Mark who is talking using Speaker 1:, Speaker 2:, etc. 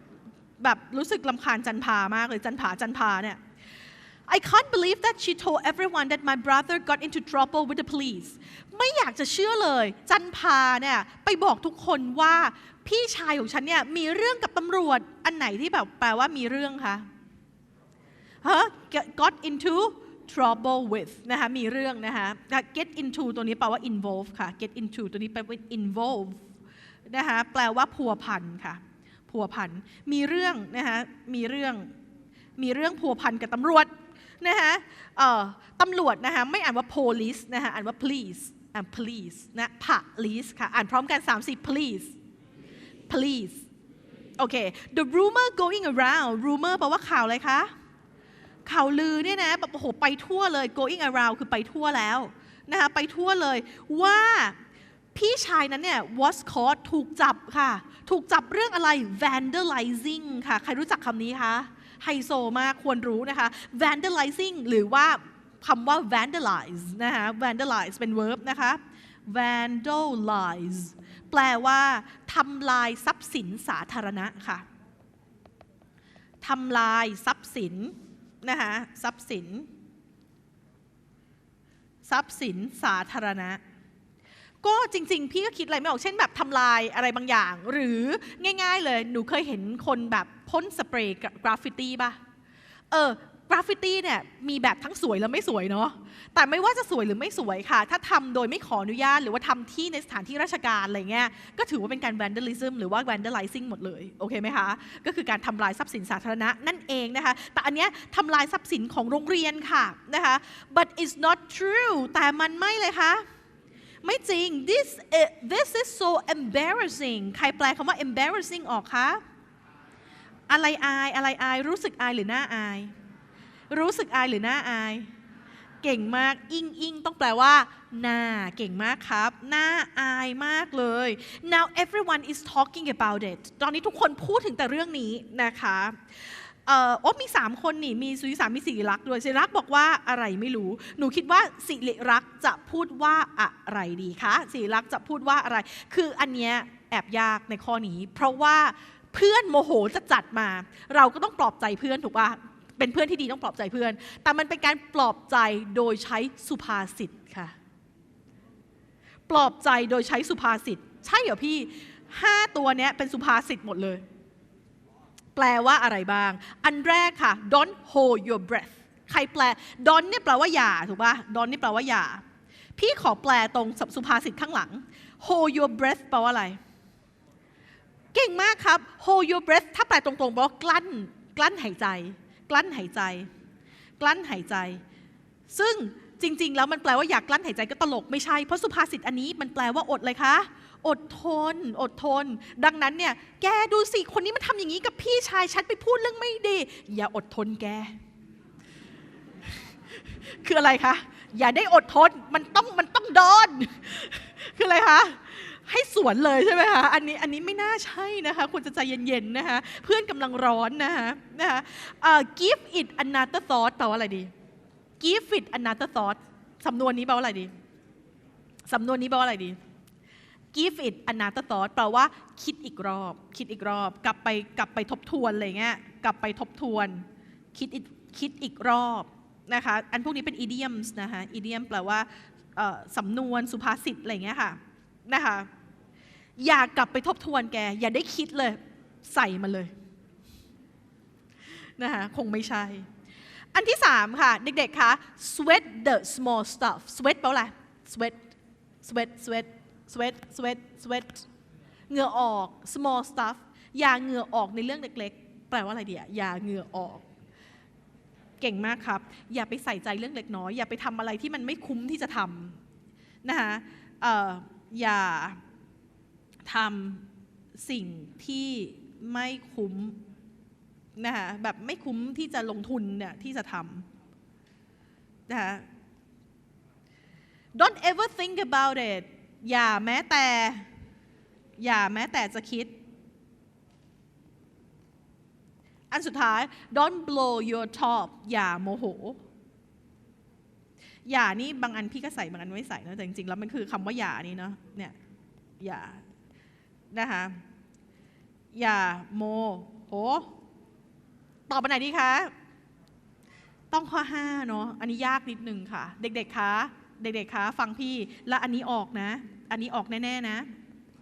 Speaker 1: แบบรู้สึกรำคาญจันผามากเลยจันผาจันผาเนี่ย I can't believe that she told everyone that my brother got into trouble with the police ไม่อยากจะเชื่อเลย จันพาเนี่ยไปบอกทุกคนว่าพี่ชายของฉันเนี่ยมีเรื่องกับตำรวจอันไหนที่แบบแปลว่ามีเรื่องคะฮะ Get- got into trouble with นะคะมีเรื่องนะคะ get into ตัวนี้แปลว่า involve ค่ะ get into ตัวนี้แปลว่า involve นะคะแปลว่าพัวพันค่ะพัวพัน มีเรื่องนะคะมีเรื่อง มีเรื่องพัวพันกับตำรวจนะคะเอ่อตำรวจนะคะไม่อ่านว่า police นะคะอ่านว่า please อ่าน please นะ police ค่ะ อ่านพร้อมกัน 30 please please โอเค the rumor going around rumor แปลว่าข่าวอะไรคะ ข่าวลือเนี่ยนะแบบโอ้โหไปทั่วเลย going around คือไปทั่วแล้วนะคะไปทั่วเลยว่าพี่ชายนั้นเนี่ย was caught ถูกจับค่ะ ถูกจับเรื่องอะไร vandalizing ค่ะ ใครรู้จักคำนี้คะไฮโซมากควรรู้นะคะ vandalizing หรือว่าคำว่า vandalize นะคะ vandalize เป็น verb นะคะ vandalize แปลว่าทำลายทรัพย์สินสาธารณะค่ะทำลายทรัพย์สิน นะคะทรัพย์สิน ทรัพย์สินสาธารณะ ก็จริง ๆ พี่ก็คิดอะไรไม่ออกเช่นแบบทำลายอะไรบางอย่าง หรือง่าย ๆ เลยหนูเคยเห็นคนแบบพ่นสเปรย์กราฟฟิตี้ป่ะเออ กราฟฟิตี้เนี่ยมีแบบทั้งสวยและไม่สวยเนาะแต่ไม่ว่าจะสวยหรือไม่สวยค่ะ ถ้าทำโดยไม่ขออนุญาต หรือว่าทำที่ในสถานที่ราชการอะไรเงี้ยก็ถือว่าเป็นการ vandalism หรือว่า vandalizing หมดเลยโอเคไหมคะ ก็คือการทำลายทรัพย์สินสาธารณะนั่นเองนะคะ แต่อันเนี้ยทำลายทรัพย์สินของโรงเรียนค่ะนะคะ but it's not true แต่มันไม่เลยค่ะไม่จริง this i- this is so embarrassing ใครแปลคำว่า embarrassing ออกคะอะไรอายอะไรอายรู้สึกอายหรือหน้าอาย รู้สึกอายหรือหน้าอาย เก่งมากอิงอิงต้องแปลว่าหน้าเก่งมากครับ หน้าอายมากเลย now everyone is talking about it ตอนนี้ทุกคนพูดถึงแต่เรื่องนี้นะคะเอ่อโอ้มี 3 คนนี่ มีสุริสามีสิริรักด้วยสิริรักบอกว่าอะไรไม่รู้ หนูคิดว่าสิริรักจะพูดว่าอะไรดีคะสิริรักจะพูดว่าอะไร คืออันเนี้ยแอบยากในข้อนี้ เพราะว่าเพื่อนโมโหจะจัดมา เราก็ต้องปลอบใจเพื่อนถูกปะ เป็นเพื่อนที่ดีต้องปลอบใจเพื่อน แต่มันเป็นการปลอบใจโดยใช้สุภาษิตค่ะ ปลอบใจโดยใช้สุภาษิต ใช่เหรอพี่ห้าตัวเนี้ยเป็นสุภาษิตหมดเลย แปลว่าอะไรบ้าง อันแรกค่ะ don't hold your breath ใครแปล don't เนี่ยแปลว่าอย่าถูกป่ะ don't นี่แปลว่าอย่า พี่ขอแปลตรงสุภาษิตข้างหลัง hold your breath แปลว่าอะไร เก่งมากครับ hold your breath ถ้าแปลตรงๆแปลว่ากลั้น กลั้นหายใจ กลั้นหายใจ กลั้นหายใจ ซึ่งจริง ๆ แล้วมันแปลว่าอยากกลั้นหายใจก็ตลกไม่ใช่ เพราะสุภาษิตอันนี้มันแปลว่าอดเลยคะ อดทน อดทน ดังนั้นเนี่ย แกดูสิ คนนี้มันทำอย่างนี้กับพี่ชายฉันไปพูดเรื่องไม่ดี อย่าอดทนแก คืออะไรคะ อย่าได้อดทน มันต้อง มันต้องโดน คืออะไรคะ ให้สวนเลยใช่ไหมคะอันนี้อันนี้ไม่น่าใช่นะคะควรจะใจเย็นๆนะคะเพื่อนกำลังร้อนนะคะนะคะเอ่อ give it another thought แปลว่าอะไรดี give it another thought สำนวนนี้แปลว่าอะไรดีสำนวนนี้แปลว่าอะไรดี give it another thought แปลว่าคิดอีกรอบ คิดอีกรอบ กลับไปกลับไปทบทวนอะไรเงี้ยกลับไปทบทวน คิดอีคิดอีกรอบนะคะอันพวกนี้เป็น idioms นะคะ idiom แปลว่าสำนวนสุภาษิตอะไรเงี้ยค่ะนะคะ อย่ากลับไปทบทวนแก อย่าได้คิดเลย ใส่มาเลยนะคะคงไม่ใช่ อันที่สามค่ะ เด็กๆคะ sweat the small stuff sweat แปลว่าอะไร sweat sweat sweat sweat sweat sweat เหงื่อออก small stuff อย่าเหงื่อออกในเรื่องเล็กๆ แปลว่าอะไรเดียอย่าเหงื่อออก เก่งมากครับ อย่าไปใส่ใจเรื่องเล็กน้อย อย่าไปทำอะไรที่มันไม่คุ้มที่จะทำนะคะอออย่า ทำสิ่งที่ไม่คุ้มนะคะแบบไม่คุ้มที่จะลงทุนเนี่ยที่จะทำนะคะ don't ever think about it อย่าแม้แต่ อย่าแม้แต่จะคิด อันสุดท้าย don't blow your top อย่าโมโห อย่านี่บางอันพี่ก็ใส่บางอันไม่ใส่นะแต่จริงๆ แล้วมันคือคำว่าอย่านี่เนาะเนี่ยอย่า นะคะอย่าโมโหตอบไปไหนดีคะ ต้องข้อห้าเนาะอันนี้ยากนิดนึงค่ะ เด็กๆคะเด็กๆคะฟังพี่และอันนี้ออกนะ อันนี้ออกแน่ๆนะ